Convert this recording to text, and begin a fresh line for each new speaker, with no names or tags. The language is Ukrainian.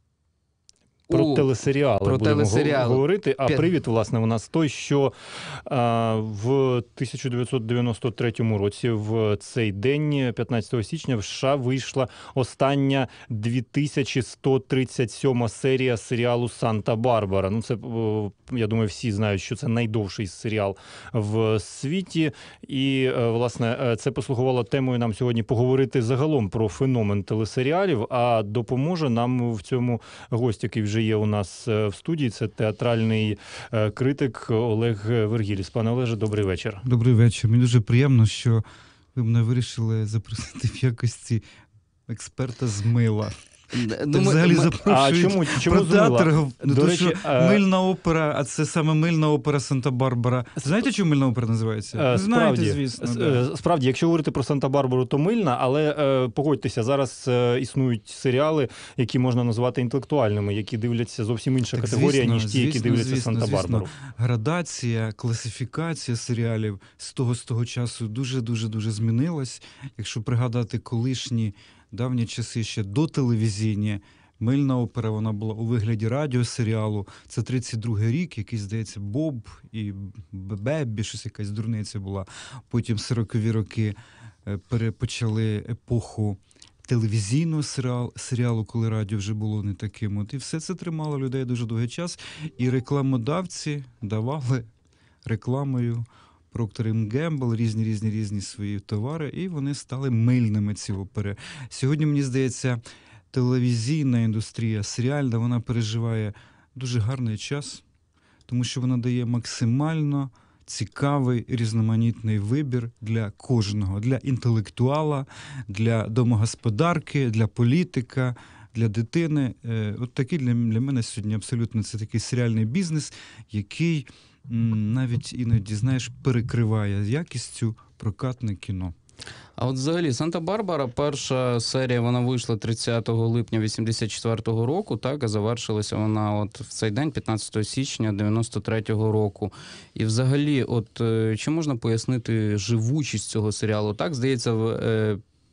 Про
У-
телесеріали
про
будемо
телесеріали.
говорити. А привід, власне, у нас той, що а, в 1993 році, в цей день, 15 січня, в США вийшла остання 2137 серія серіалу Санта-Барбара. Ну, це я думаю, всі знають, що це найдовший серіал в світі. І е, власне е, це послугувало темою нам сьогодні поговорити загалом про феномен телесеріалів. А допоможе нам в цьому гость, який вже є у нас е, в студії. Це театральний е, критик Олег Вергіліс. Пане Олеже, добрий вечір.
Добрий вечір. Мені дуже приємно, що ви мене вирішили запросити в якості експерта з мила.
Ну, ми-
взагалі
ми-
А
запрошують
чому чому
про театр.
До
то,
речі,
що
е,
мильна опера, а це саме мильна опера Санта-Барбара. Знаєте, чому мильна опера називається?
Е,
Ви Знаєте,
справді,
звісно. Да.
е, Справді, якщо говорити про Санта-Барбару, то мильна, але погодьтеся, зараз існують серіали, які можна назвати інтелектуальними, які дивляться зовсім інша
Так,
категорія,
звісно,
ніж ті, які дивляться Санта-Барбару.
Градація, класифікація серіалів з того з того часу дуже дуже дуже змінилась. Якщо пригадати колишні давні часи ще до телевізійні. Мильна опера вона була у вигляді радіосеріалу. Це 32-й рік, який, здається, Боб і Бебі, щось якась дурниця була. Потім 40-ві роки е, перепочали епоху телевізійного серіал, серіалу, коли радіо вже було не таким. От і все це тримало людей дуже довгий час. І рекламодавці давали рекламою Procter Gamble, різні різні різні свої товари, і вони стали мильними ці опери. Сьогодні, мені здається, телевізійна індустрія, серіальна, вона переживає дуже гарний час, тому що вона дає максимально цікавий різноманітний вибір для кожного, для інтелектуала, для домогосподарки, для політика. Для дитини, Е, от такий для, для мене сьогодні абсолютно це такий серіальний бізнес, який навіть іноді знаєш перекриває якістю прокатне кіно.
А от взагалі Санта-Барбара, перша серія вона вийшла 30 липня 84-го року, так, а завершилася вона от в цей день, 15 січня 93-го року. І взагалі, от е, чи можна пояснити живучість цього серіалу? Так, здається, в. е,